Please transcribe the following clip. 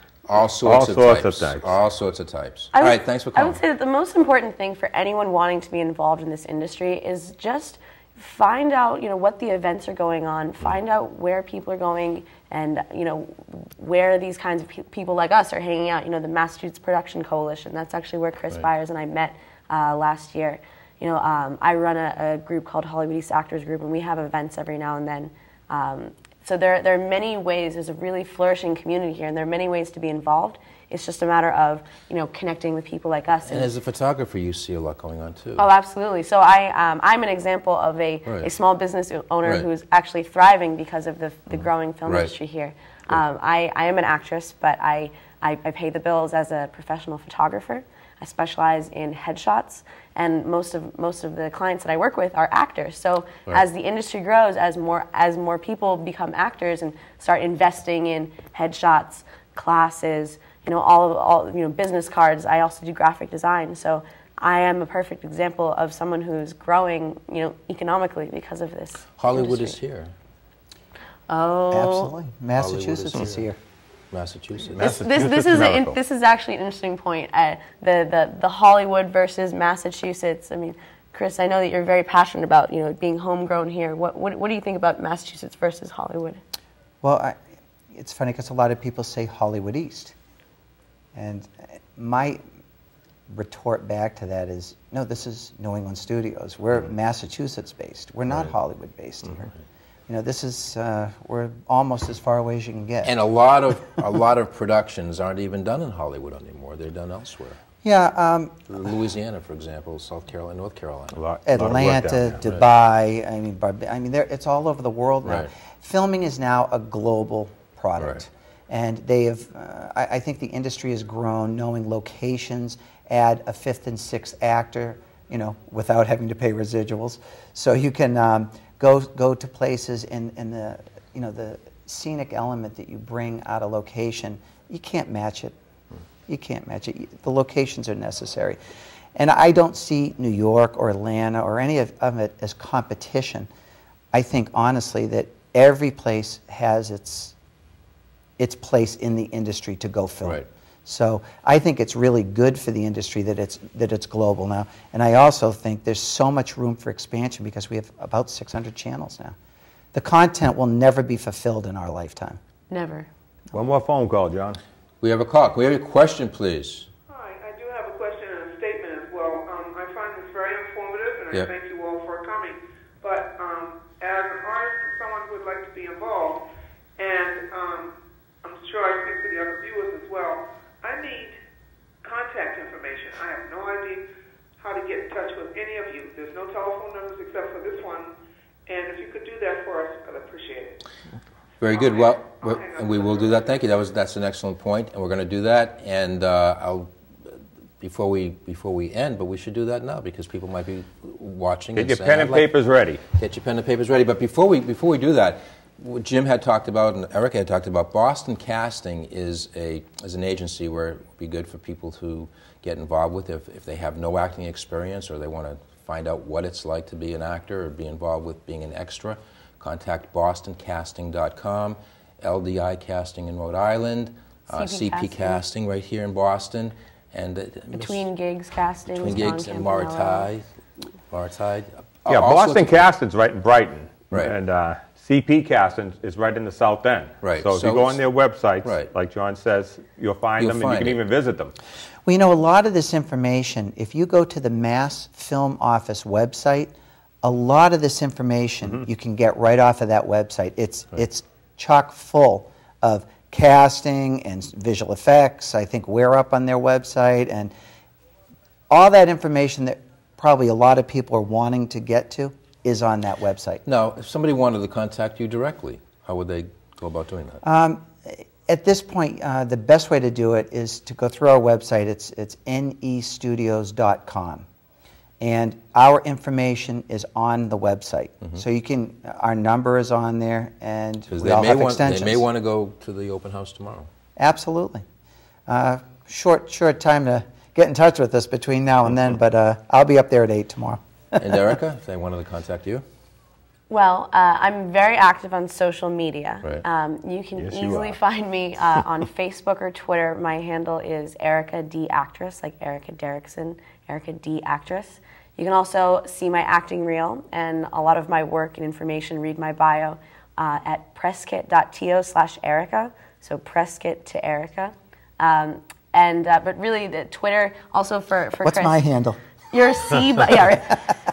all sorts, all of, sorts types. of types. All sorts of types. Would, all right, thanks for calling. I would say that the most important thing for anyone wanting to be involved in this industry is just find out you know what the events are going on find out where people are going and you know where these kinds of pe- people like us are hanging out you know the massachusetts production coalition. That's actually where chris right. byers and i met uh, last year. You know um, i run a, a, group called hollywood east actors group and we have events every now and then. Um, so there, there are many ways. There's a really flourishing community here and there are many ways to be involved it's just a matter of you know connecting with people like us. And, and as a photographer, you see a lot going on too. Oh, absolutely. So I um, I'm an example of a, right. a small business owner right. who's actually thriving because of the, the mm. growing film right. industry here. Um, I, I am an actress, but I, I, I pay the bills as a professional photographer. I specialize in headshots, and most of most of the clients that I work with are actors. So right. as the industry grows, as more as more people become actors and start investing in headshots, classes, you know, all of all, you know, business cards. I also do graphic design. So I am a perfect example of someone who's growing, you know, economically because of this. Hollywood industry. is here. Oh, absolutely. Massachusetts is, is here. Massachusetts. This, this, this is a, this is actually an interesting point. Uh, the, the the Hollywood versus Massachusetts. I mean, Chris, I know that you're very passionate about you know being homegrown here. What what, what do you think about Massachusetts versus Hollywood? Well, I, it's funny because a lot of people say Hollywood East. And my retort back to that is, no, this is New England Studios. We're mm-hmm. Massachusetts based. We're not right. Hollywood based mm-hmm. here. You know, this is uh, we're almost as far away as you can get. And a lot of a lot of productions aren't even done in Hollywood anymore. They're done elsewhere. Yeah. Um, Louisiana, for example, South Carolina, North Carolina. Lot, Atlanta, Dubai. Right. I mean, I mean, it's all over the world now. Right. Filming is now a global product. And they have, uh, I, I, think the industry has grown knowing locations, add a fifth and sixth actor, you know, without having to pay residuals. So you can um, go, go to places and, and the, you know, the scenic element that you bring out of location, you can't match it. You can't match it. The locations are necessary. And I don't see New York or Atlanta or any of, of it as competition. I think honestly that every place has its its place in the industry to go film. Right. So I think it's really good for the industry that it's that it's global now, and I also think there's so much room for expansion because we have about 600 channels now. The content will never be fulfilled in our lifetime. Never. One more phone call, John. We have a call. Can we have a question, please? Hi, I do have a question and a statement as well. Um, I find this very informative, and yep. I thank you all for coming. But um, as an artist, someone who would like to be involved, and um, I'm sure I speak for the other viewers as well. I need contact information. I have no idea how to get in touch with any of you. There's no telephone numbers except for this one. And if you could do that for us, I'd appreciate it. Very good. Well, we will do that. Thank you. That was that's an excellent point, and we're going to do that. And uh, I'll before we before we end, but we should do that now because people might be watching. Get your pen and papers ready. Get your pen and papers ready. But before we before we do that, what Jim had talked about and Erica had talked about, Boston Casting is, a, is an agency where it would be good for people to get involved with if, if they have no acting experience or they want to find out what it's like to be an actor or be involved with being an extra. Contact bostoncasting.com, LDI Casting in Rhode Island, CP, uh, CP casting. casting. right here in Boston. and uh, Between Gigs Casting. Between Gigs and Maritide. Maritide. Yeah, uh, Boston Casting's right in Brighton. Right. And uh, CP Casting is right in the south end. Right. So if so you go on their websites, right. like John says, you'll find you'll them find and you can it. even visit them. Well, you know, a lot of this information, if you go to the Mass Film Office website, a lot of this information mm-hmm. you can get right off of that website. It's, right. it's chock full of casting and visual effects. I think we're up on their website and all that information that probably a lot of people are wanting to get to is on that website. Now, if somebody wanted to contact you directly, how would they go about doing that? Um, at this point, uh, the best way to do it is to go through our website. It's, it's nestudios.com. And our information is on the website. Mm-hmm. So you can, our number is on there, and we all have want, extensions. They may want to go to the open house tomorrow. Absolutely. Uh, short, short time to get in touch with us between now and then, but uh, I'll be up there at 8 tomorrow and Erica, if they wanted to contact you? Well, uh, I'm very active on social media. Right. Um, you can yes, easily you find me uh, on Facebook or Twitter. My handle is Erica D Actress, like Erica Derrickson, Erica D Actress. You can also see my acting reel and a lot of my work and information, read my bio uh, at presskit.to slash Erica. So Presskit to Erica. Um, and, uh, but really, the Twitter also for, for What's Chris. my handle? Your C, yeah.